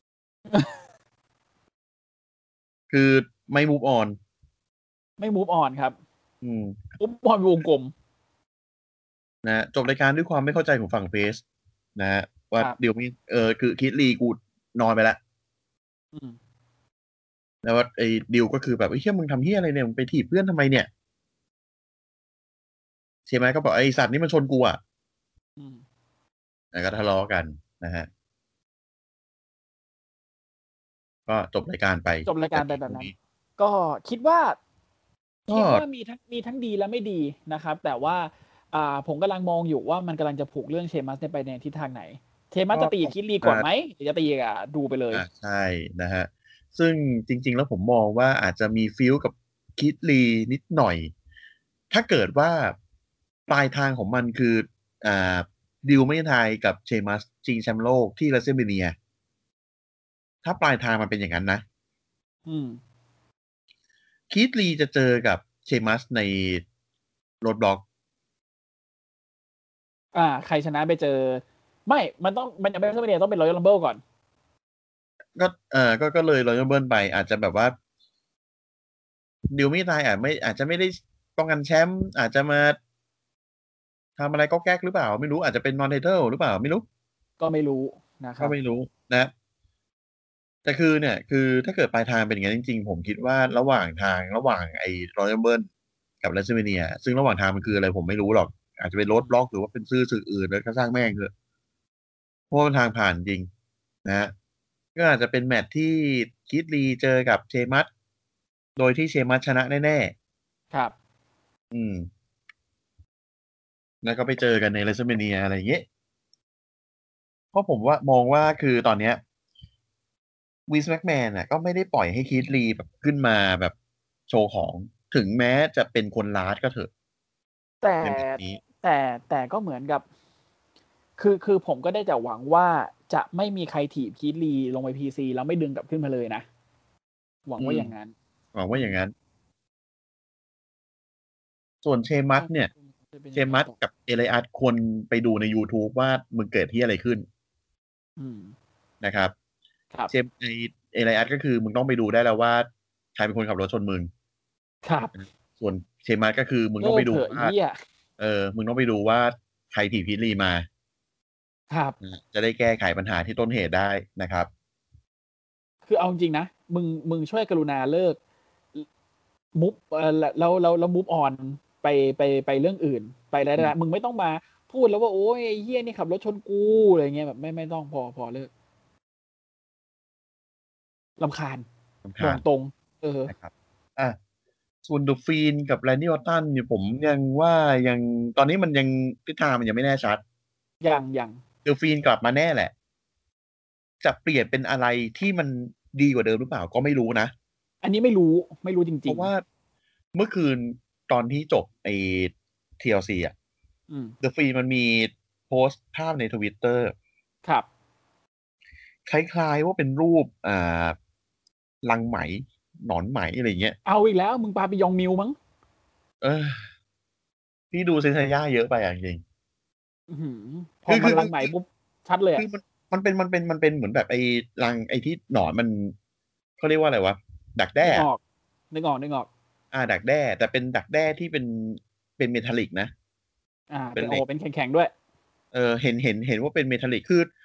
คือไม่มูฟออน ไม่มูฟออนครับ อืม มูฟออนวงกลม นะจบรายการด้วยความไม่เข้าใจของฝั่งเฟสนะฮะว่า ครับ เดี๋ยวมีเออคือคิดลีกูนอนไปละ อืม แล้วว่าไอ้ดิวก็คือแบบไอ้ยเฮียมึงทำเฮียอะไรเนี่ยมึงไปถีบเพื่อนทำไมเนี่ยเชมัสก็บอกไอ้สัตว์นี่มันชนกูอ่ะ อืม แล้วก็ทะเลาะกันนะฮะ ก็จบรายการไป จบรายการไปแบบนั้น ก็คิดว่า ก็ คิดว่ามีทั้งมีทั้งดีและไม่ดีนะครับ แต่ว่าอ่าผมกำลังมองอยู่ว่ามันกำลังจะผูกเรื่องเชมัสเนี่ยไปในทิศทางไหน เชมัสจะตีคิดลีก่อนไหมหรือจะตีอ่ะดูไปเลย อ่ะใช่นะฮะ ซึ่งจริง ๆ แล้วผมมองว่าอาจจะมีฟิลกับคิดลีนิดหน่อย ถ้าเกิดว่าปลายทางของมันคืออ่าดิวไม่ทายกับเชมัสชิงแชมป์โลกที่รัสเซียเมเนีย ถ้าปลายทางมันเป็นอย่างนั้นนะ อืม คิดลีจะเจอกับเชมัสในโรดบล็อก อ่า ใครชนะไปเจอ ไม่มันต้องมันยังไม่ใช่ประเด็นต้องเป็นรอยัลลัมเบิลก่อน ก็เออก็ก็เลยรอยัลเบิร์นไปอาจจะแบบว่าดิวไม่ตายอาจไม่อาจจะไม่ได้ป้องกันแชมป์อาจจะมาทำอะไรก็แก๊กหรือเปล่า ไม่รู้อาจจะเป็นนอนเทเทลหรือเปล่า ไม่รู้ ก็ไม่รู้ นะครั ก็ บ ไม่รู้นะ แต่คือเนี่ย คือถ้าเกิดปลายทางเป็นอย่างนั้นจริงๆ ผมคิดว่าระหว่างทางระหว่างไอ้รอยเบิร์นกับเลสเมเนีย ซึ่งระหว่างทางมันคืออะไรผมไม่รู้หรอก อาจจะเป็นรถบล็อกหรือว่าเป็นซื่อสื่ออื่นแล้วก็สร้างแม่งเถอะเพราะว่ามันทางผ่านจริง นะฮะก็อาจจะเป็นแมตช์ที่คิดลีเจอกับเชมัสโดยที่เชมัสชนะแน่ ครับ ๆอืม แล้วก็ไปเจอกันในเลสเมเนียอะไรอย่างเงี้ยเพราะผมว่ามองว่าคือตอนเนี้ยวิสแม็กแมนน่ะก็ไม่ได้ปล่อยให้คิดลีแบบขึ้นมาแบบโชว์ของถึงแม้จะเป็นคนลาดก็เถอะ แต่ ในแมตช์นี้ แต่แต่ก็เหมือนกับ คือคือผมก็ได้แต่หวังว่าจะไม่มีใครถีบคีดลีลงไปพีซีแล้วไม่ดึงกลับขึ้นมาเลยนะ หวังว่า อืม อย่างนั้น หวังว่าอย่างนั้น ส่วนเชมัสเนี่ย จะป็น เจมัส ยังไงต่อ กับเอเลอาร์ควรไปดูใน YouTube ว่ามึงเกิดที่อะไรขึ้น อืม นะครับ ครับ เจมไอเอเลอาร์ก็คือมึงต้องไปดูได้แล้วว่าใครเป็นคนขับรถชนมึง ครับ ส่วนเจมัสก็คือมึง เลิ ต้อง ก ไปดู เถอะ ว่า เหี้ย เออมึงต้องไปดูว่าใครถีบพีทลีมา ครับ นะจะได้แก้ไขปัญหาที่ต้นเหตุได้นะครับ คือเอาจริงๆนะ มึงมึงช่วยกรุณาเลิกมุฟเอ่อแล้วแล้วแล้วมุฟออนไปไปไปเรื่องอื่น ไปแล้วนะมึงไม่ต้องมาพูดแล้วว่าโอ้ยไอ้เฮี้ยนี่ขับรถชนกูอะไรเงี้ยแบบไม่ไม่ต้องพอพอเลิกลำคาญบ คา อก ญ ตรง เออ นะครับ อ่ะส่วนดูฟีนกับแรนดี้ออตตันเนี่ยผมยังว่ายังตอนนี้มันยังทิศทางมันยังไม่แน่ชัด อย่างอย่าง เดลฟีนกลับมาแน่แหละ จะเปลี่ยนเป็นอะไรที่มันดีกว่าเดิมหรือเปล่าก็ไม่รู้นะ อันนี้ไม่รู้ไม่รู้จ เพ ริง ราะว่าเมื่อคืนตอนที่จบไอ้ TLC อ่ะ ๆอืม เดลฟีนมันมีโพสต์ภาพในทวิตเตอร์ ครับ คล้ายๆว่าเป็นรูปอ่าลังไหม หนอนไหมอะไรเงี้ย เอาอีกแล้ว มึงปาไปยองมิวมั้ง เออ ที่ดูเซนซาย่าเยอะไปอ่ะจริง อื้อหือพอมันลังไหนปุ๊บชัดเลยอะ คือมันมันเป็นมันเป็นมันเป็นเหมือนแบบไอ้ลังไอ้ที่หนอนมันเขาเรียกว่าอะไรวะ ดักแด้ นึก อะ ออกนึกออกนึกออก อ่าดักแด้ แต่เป็นดักแด้ที่เป็นเป็นเมทัลลิกนะ อ่า เป็ เป็น น เหล็ โอก เป็นแข็งๆด้วย เออเห็นเห็นเห็นว่าเป็นเมทัลลิกคือ